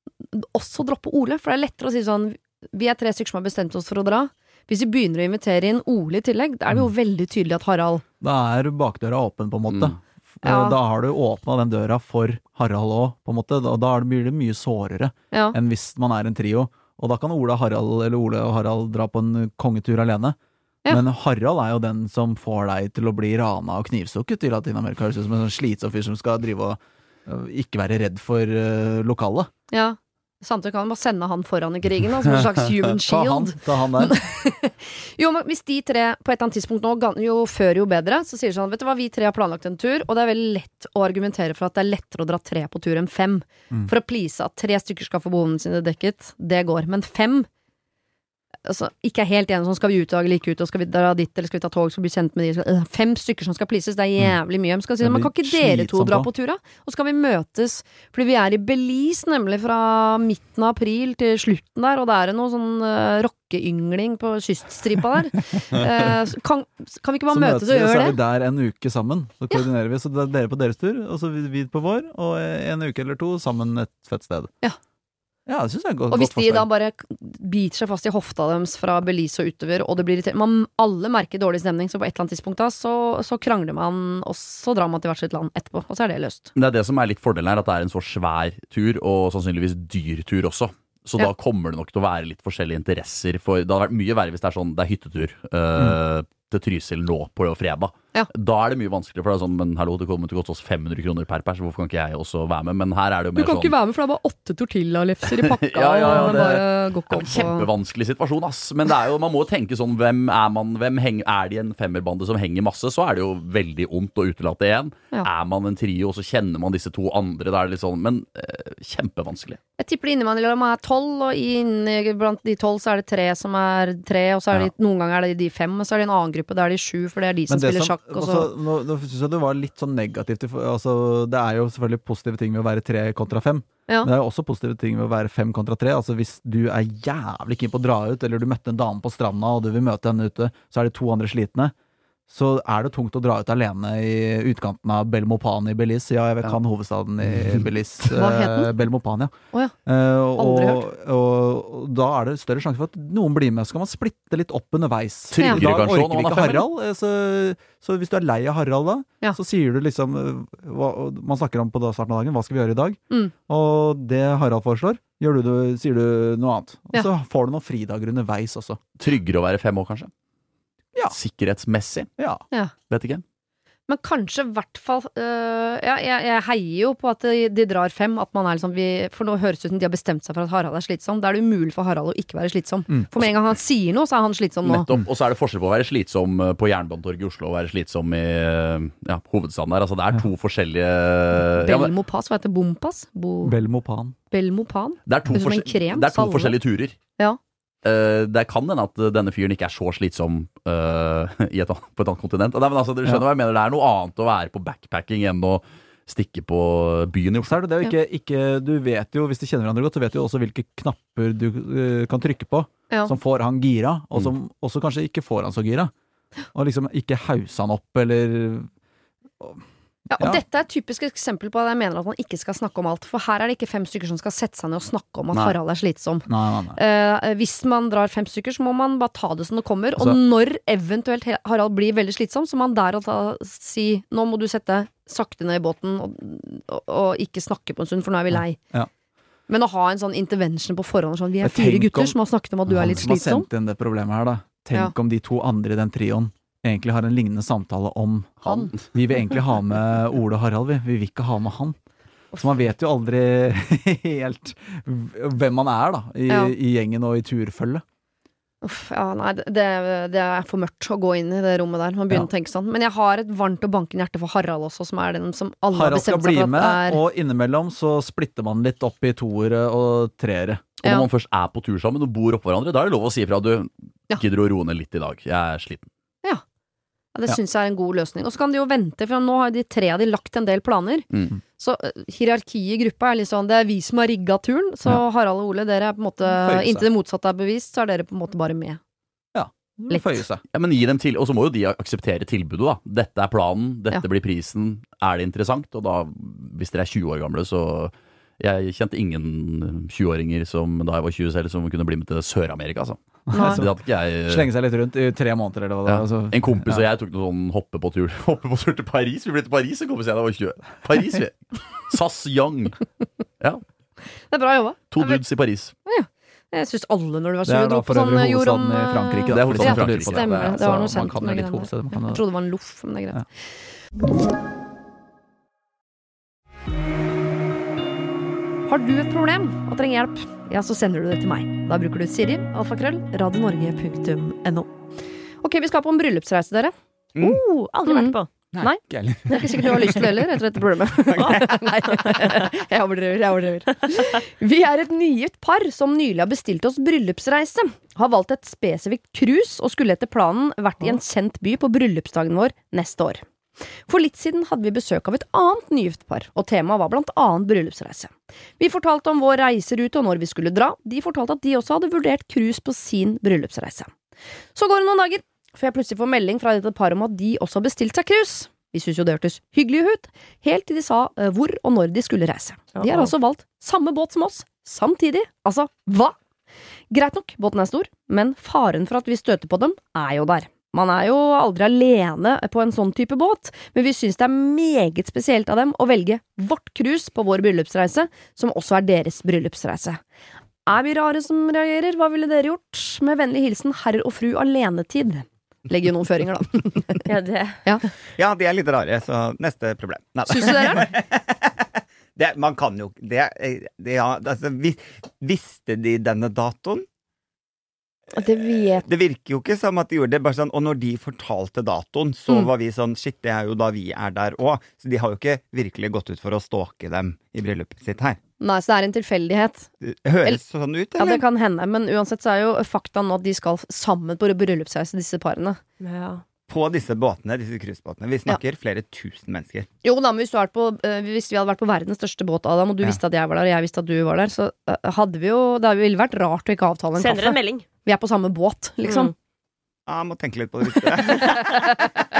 også droppe Ole, for det er lettere å si sånn Vi er tre stykker som har bestemt oss for å dra. Hvis vi begynner å invitere inn Ole i tillegg, da er det jo veldig tydelig at Harald Da er bakdøra åpen, på en måte. Mm. Eh, Ja. Da har du åpna den døra for Harald òg, på en måte. Og da er blir det mye sårere Ja. enn hvis man er en trio. Og da kan Ole, Harald, eller Ole og Harald dra på en kongetur alene. Ja. Men Harald er jo den som får deg til å bli rana og knivstukket i Latin-Amerika. Høres ut som en sånn slitsom fyr som skal drive og ikke være redd for uh, lokalet. ja. Samtidig kan man bare sende han foran i krigen, da, som en slags human Ta han, shield. ta han der. Jo, men hvis de tre på et eller annet tidspunkt nå, jo før jo bedre, så sier de sånn Vet du hva, vi tre har planlagt en tur, og det er veldig lett å argumentere for at det er lettere å dra tre på tur enn fem. Mm. For å please at tre stykker skal få behovene sine dekket, det går. Men fem Altså, ikke er helt enige sånn, skal vi ut og like ut, og skal vi dra dit, eller skal vi ta tog, skal vi bli kjent med de skal, øh, Fem stykker som skal pleases, det er jævlig mye. Men skal si, men kan ikke dere to dra på tur, da? Og så kan vi møtes, fordi vi er i Belize, nemlig fra midten av april til slutten der, og det er noe sånn uh, rockeyngling på kyststripa der. Eh, kan, kan vi ikke bare Så møtes og gjøre det? så er vi der en uke sammen. Så koordinerer vi. Så det er dere på deres tur, og så vi, vi på vår, og en uke eller to sammen et fett sted. Ja. Ja, det synes jeg er godt, Og hvis godt de da bare biter seg fast i hofta deres fra Belize og utover, og det blir man, Alle merker dårlig stemning, så på et eller annet tidspunkt da, så, så krangler man, og så drar man til hvert sitt land etterpå. Og så er det løst. Men det er det som er litt fordelen her, at det er en så svær tur, og sannsynligvis dyr tur også. Så Ja. da kommer det nok til å være litt forskjellige interesser. For det hadde vært mye verre hvis det er sånn, det er hyttetur eh, til Trysil nå på fredag. Ja. Da er det mye vanskeligere, for det er sånn, men hallo, det kommer til å koste oss 500 kroner per pers, hvorfor kan ikke jeg også være med? Men her er det jo Du kan sånn ikke være med, for det er bare åtte tortillalefser i pakka. Ja, ja, ja, det- det er en kjempevanskelig situasjon, ass. Men det er jo, man må jo tenke sånn Hvem er man? Hvem henger, er de en femmerbande som henger masse, så er det jo veldig ondt å utelate én. Ja. Er man en trio, og så kjenner man disse to andre, da er det litt sånn Men eh, kjempevanskelig. Jeg tipper det innimellom er tolv, og inni blant de tolv så er det tre som er tre, og så er det noen ganger er det de fem, og så er det en annen gruppe, da er de sju, for det er de som spiller som- sjakk. Og så også, nå, nå syns jeg du var litt sånn negativ altså, Det er jo selvfølgelig positive ting ved å være tre kontra fem. Ja. Men det er jo også positive ting ved å være fem kontra tre. Altså Hvis du er jævlig keen på å dra ut, eller du møtte en dame på stranda og du vil møte henne ute, så er det to andre slitne. Så er det tungt å dra ut alene i utkanten av Belmopan i Belize. Ja, jeg vet, Ja. kan hovedstaden i Belize. Hva het den? Eh, Belmopan, ja. Oh, ja. Eh, Aldri og, og, og da er det større sjanse for at noen blir med. Så kan man splitte litt opp underveis. Tryggere Da kanskje orker når vi man er ikke? Harald. eh, Så, så hvis du er lei av Harald da, Ja. så sier du liksom hva, Man snakker om på starten av dagen hva skal vi gjøre i dag? Mm. Og det Harald foreslår, gjør du, det- sier du noe annet. Og Ja. så får du noen fridager underveis også. Tryggere å være fem år, kanskje? Ja. Sikkerhetsmessig? Ja. Vet ikke. Men kanskje i hvert fall øh, Ja, jeg, jeg heier jo på at de, de drar fem. At man er liksom vi, For nå høres det ut som de har bestemt seg for at Harald er slitsom. Da er det umulig for Harald å ikke være slitsom. Mm. For med en gang han sier noe, så er han slitsom nå. Nettopp. Og så er det forskjell på å være slitsom eh, på Jernbanetorget i Oslo og være slitsom i eh, ja, hovedstaden der. Altså, det er to forskjellige ja, men, Belmopass, hva heter Bompass? Bo, Belmopan. Belmopan? Det er to, Det er forskjell- krem, det er to forskjellige turer. Ja. Eh, det kan hende at denne fyren ikke er så slitsom uh, i et, på et annet kontinent. Nei, men altså, dere skjønner hva jeg mener. Det er noe annet å være på backpacking enn å stikke på byen i Oslo. det er jo ikke, ikke Du vet jo, hvis de kjenner hverandre godt, så vet du også hvilke knapper du uh, kan trykke på Ja. som får han gira, og som også kanskje ikke får han så gira. Og liksom ikke hausse han opp, eller Ja, og Ja. dette er et typisk eksempel på at jeg mener at man ikke skal snakke om alt. For her er det ikke fem stykker som skal sette seg ned og snakke om at Nei. Harald er slitsom. Nei, nei. Eh, hvis man drar fem stykker, så må man bare ta det som det kommer. Altså- og når eventuelt Harald blir veldig slitsom, så må han der og da si nå må du sette sakte ned i båten og, og, og ikke snakke på en stund, for nå er vi lei. Ja. Men å ha en sånn intervention på forhånd sånn, Vi er fire gutter om- som har snakket om at du er litt slitsom. Tenk om de to andre i den trioen egentlig har en lignende samtale om Han. Vi vil egentlig ha med Ole og Harald, vi. Vi vil ikke ha med han. Så man vet jo aldri helt hvem man er, da, i, Ja. i gjengen og i turfølget. Uff, ja, nei, det, det er for mørkt å gå inn i det rommet der. Man begynner Ja. å tenke sånn. Men jeg har et varmt og bankende hjerte for Harald også, som er den som alle har bestemt seg for at Harald skal bli med, er og innimellom så splitter man litt opp i toere og treere. Og når Ja. man først er på tur sammen og bor oppå hverandre, da er det lov å si ifra. Du gidder å roe ned litt i dag. Jeg er sliten. Ja, det Ja. syns jeg er en god løsning. Og så kan de jo vente, for nå har de tre av de lagt en del planer. Mm. Så eh, hierarkiet i gruppa er litt sånn Det er vi som har rigga turen, så Ja. Harald og Ole, dere er på en måte Inntil det motsatte er bevist, så er dere på en måte bare med. Ja. Litt. Føye seg. Ja, men gi dem til, Og så må jo de akseptere tilbudet, da. Dette er planen, dette Ja. blir prisen. Er det interessant? Og da, hvis dere er 20 år gamle, så Jeg kjente ingen 20-åringer som da jeg var 20 selv, som kunne bli med til Sør-Amerika, altså. Nei. Hadde ikke jeg Slenge seg litt rundt i tre måneder, eller hva det Ja. Altså, En kompis og jeg tok noe sånn hoppe på tur Hoppe på tur til Paris. Vi ble til Paris en kompis jeg da var 20. Paris, vi. SAS Young. Ja. Det er bra jobba. To Jeg vet- dudes i Paris. Jeg syns alle når du var så 20 da dro for på sånn øvrig jord om hovedstaden i Frankrike. Det er Da, hovedstaden i for Frankrike. Stemmer. det. Det var noe Man kjent med det. kan Jeg trodde det var en loff, men det er greit. Ja. Har du et problem og trenger hjelp, ja, så sender du det til meg. Da bruker du Siri, alfakrøll, radionorge.no. Ok, vi skal på en bryllupsreise, dere. Oh, aldri Mm. vært på. Nei. Nei. Det er ikke sikkert du har lyst til det heller, etter dette problemet. Nei, jeg overdriver, jeg overdriver. Vi er et nygift par som nylig har bestilt oss bryllupsreise. Har valgt et spesifikt cruise og skulle etter planen vært i en kjent by på bryllupsdagen vår neste år. For litt siden hadde vi besøk av et annet nygift par, og temaet var blant annet bryllupsreise. Vi fortalte om vår reiserute og når vi skulle dra, de fortalte at de også hadde vurdert cruise på sin bryllupsreise. Så går det noen dager, før jeg plutselig får melding fra dette paret om at de også har bestilt seg cruise. Vi syntes jo det hørtes hyggelig ut, helt til de sa eh, hvor og når de skulle reise. De har altså valgt samme båt som oss, samtidig. Altså, hva? Greit nok, båten er stor, men faren for at vi støter på dem, er jo der. Man er jo aldri alene på en sånn type båt, men vi syns det er meget spesielt av dem å velge vårt cruise på vår bryllupsreise, som også er deres bryllupsreise. Er vi rare som reagerer? Hva ville dere gjort? Med vennlig hilsen herr og fru alenetid. Legger jo noen føringer, da. Ja, det. Ja, de er litt rare, så neste problem. Nei, du Syns du dere? det, man kan jo det, det, ja, altså, vis, Visste de denne datoen? Det vet Det virker jo ikke som at de gjorde det. Bare sånn, og når de fortalte datoen, så Mm. var vi sånn Shit, det er jo da vi er der òg. Så de har jo ikke virkelig gått ut for å stalke dem i bryllupet sitt her. Nei, så det er en tilfeldighet. Høres sånn ut, eller? Ja, det kan hende, men uansett så er jo fakta nå at de skal sammen på bryllupsreise, disse parene. Ja. På disse båtene, disse cruisebåtene. Vi snakker flere tusen mennesker. Jo da, men hvis, du på, eh, hvis vi hadde vært på verdens største båt, Adam, og du Ja. visste at jeg var der, og jeg visste at du var der, så eh, hadde vi jo Det ville vært rart å ikke avtale en Sender en kaffe. melding. Vi er på samme båt, liksom. Mm. Ja, jeg må tenke litt på det. Hvis det,